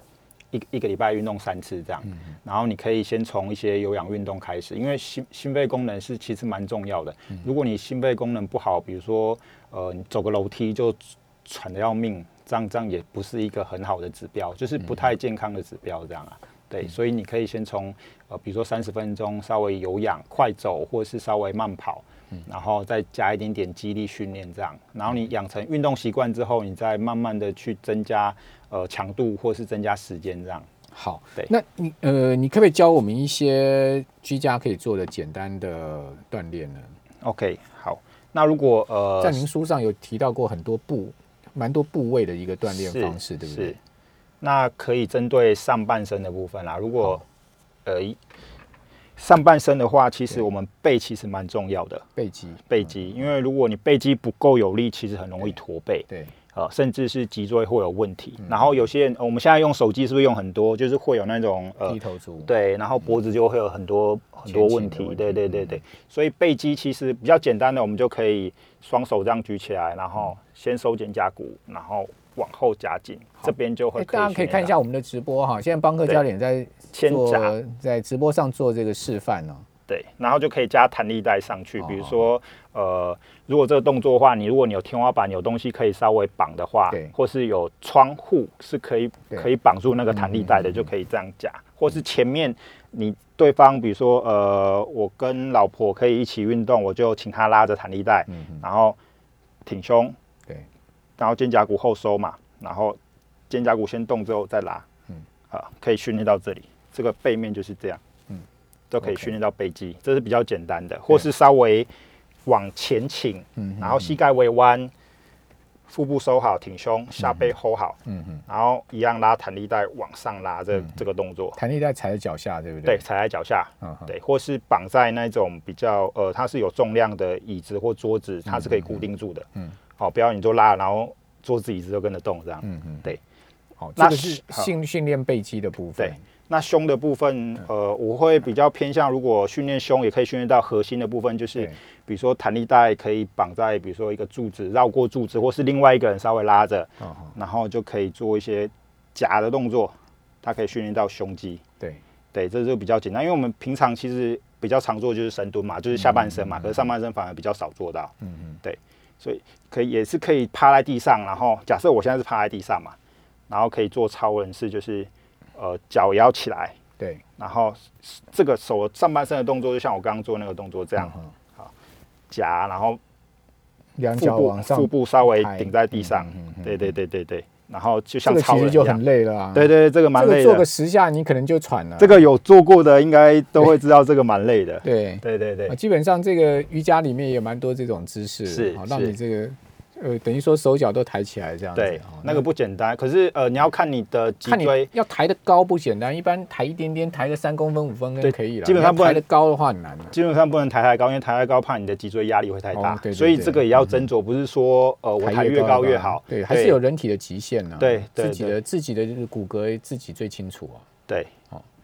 一一个礼拜运动三次这样。然后你可以先从一些有氧运动开始，因为心心肺功能是其实蛮重要的。如果你心肺功能不好，比如说呃，你走个楼梯就喘得要命，这样这样也不是一个很好的指标，就是不太健康的指标这样啊。对，所以你可以先从呃，比如说三十分钟稍微有氧、快走，或是稍微慢跑，然后再加一点点肌力训练这样。然后你养成运动习惯之后，你再慢慢的去增加呃强度或是增加时间这样。好，对那你呃，你可不可以教我们一些居家可以做的简单的锻炼呢？ OK，好。那如果呃在您书上有提到过很多步蛮多部位的一个锻炼是方式，对不对是？那可以针对上半身的部分啦。如果呃一上半身的话，其实我们背其实蛮重要的，背肌，背肌，因为如果你背肌不够有力，其实很容易驼背，嗯对，嗯呃，甚至是脊椎会有问题。然后有些人，呃我们现在用手机是不是用很多，就是会有那种呃低头族，，哎对，然后脖子就会有很多很前多倾问的题问，题嗯对对对对，所以背肌其实比较简单的，我们就可以双手这样举起来，然嗯后先收肩胛骨，然后往后夹紧，这边就会哎，可以大家可以看一下我们的直播哈，现在邦克对教练在牵做闸在直播上做这个示范哦呢，对，然后就可以加弹力带上去，比如哦说呃，如果这个动作的话，你如果你有天花板有东西可以稍微绑的话对，或是有窗户是可以对可以绑住那个弹力带的，就可以这样夹，或是前面你对方比如说呃，我跟老婆可以一起运动，我就请她拉着弹力带，然后挺胸，对，然后肩胛骨后收嘛，然后肩胛骨先动之后再拉，嗯，啊，可以训练到这里，这个背面就是这样，嗯，都可以 OK 训练到背肌，这是比较简单的，或是稍微往前倾，嗯，然后膝盖微弯，腹部收好，挺胸，下背 hold 好，嗯嗯，然后一样拉弹力带往上拉这这个动作，弹力带踩在脚下，对不嗯对？对，踩在脚下，嗯哼对，或是绑在那种比较呃，它是有重量的椅子或桌子，它是可以固定住的。嗯，好、不要你就拉，然后桌子椅子都跟着动这样。嗯嗯，对。好，哦这那个是好训训练背肌的部分对。那胸的部分，呃，我会比较偏向，如果训练胸，也可以训练到核心的部分，就是对比如说弹力带可以绑在，比如说一个柱子，绕过柱子，或是另外一个人稍微拉着，哦哦然后就可以做一些夹的动作，它可以训练到胸肌。对，对，这就比较简单，因为我们平常其实比较常做就是深蹲嘛，就是下半身嘛，可是上半身反而比较少做到。嗯嗯，对，所以可以也是可以趴在地上，然后假设我现在是趴在地上嘛，然后可以做超人式，就是呃脚摇起来，对，然后这个手上半身的动作就像我刚刚做那个动作这样，嗯好夹，然后两腹脚部往上嗯腹，部稍微抬顶在地上，对对对对对，然后这就像个超其人实一就样很。累了啊。对对对，这个蛮这累个做个的。十下，你可能就喘了。这个有做过的应该都会知道这个蛮累的。对对对对啊，，基本上这个瑜伽里面也蛮多这种姿势的，是好让是你这个呃，等于说手脚都抬起来这样子。对哦，那个不简单。可是呃，你要看你的脊看你椎，要抬得高不简单，一般抬一点点，抬个三公分、五公分对可以了。基本上你不要然抬得高的话很难。啊基本上不能抬太高，因为抬太高怕你的脊椎压力会太大，哦对对所以对这个也要斟酌，不是说呃哦我抬越高越好，啊对，还是有人体的极限呢、对对自己的自己的这个骨骼自己最清楚啊。对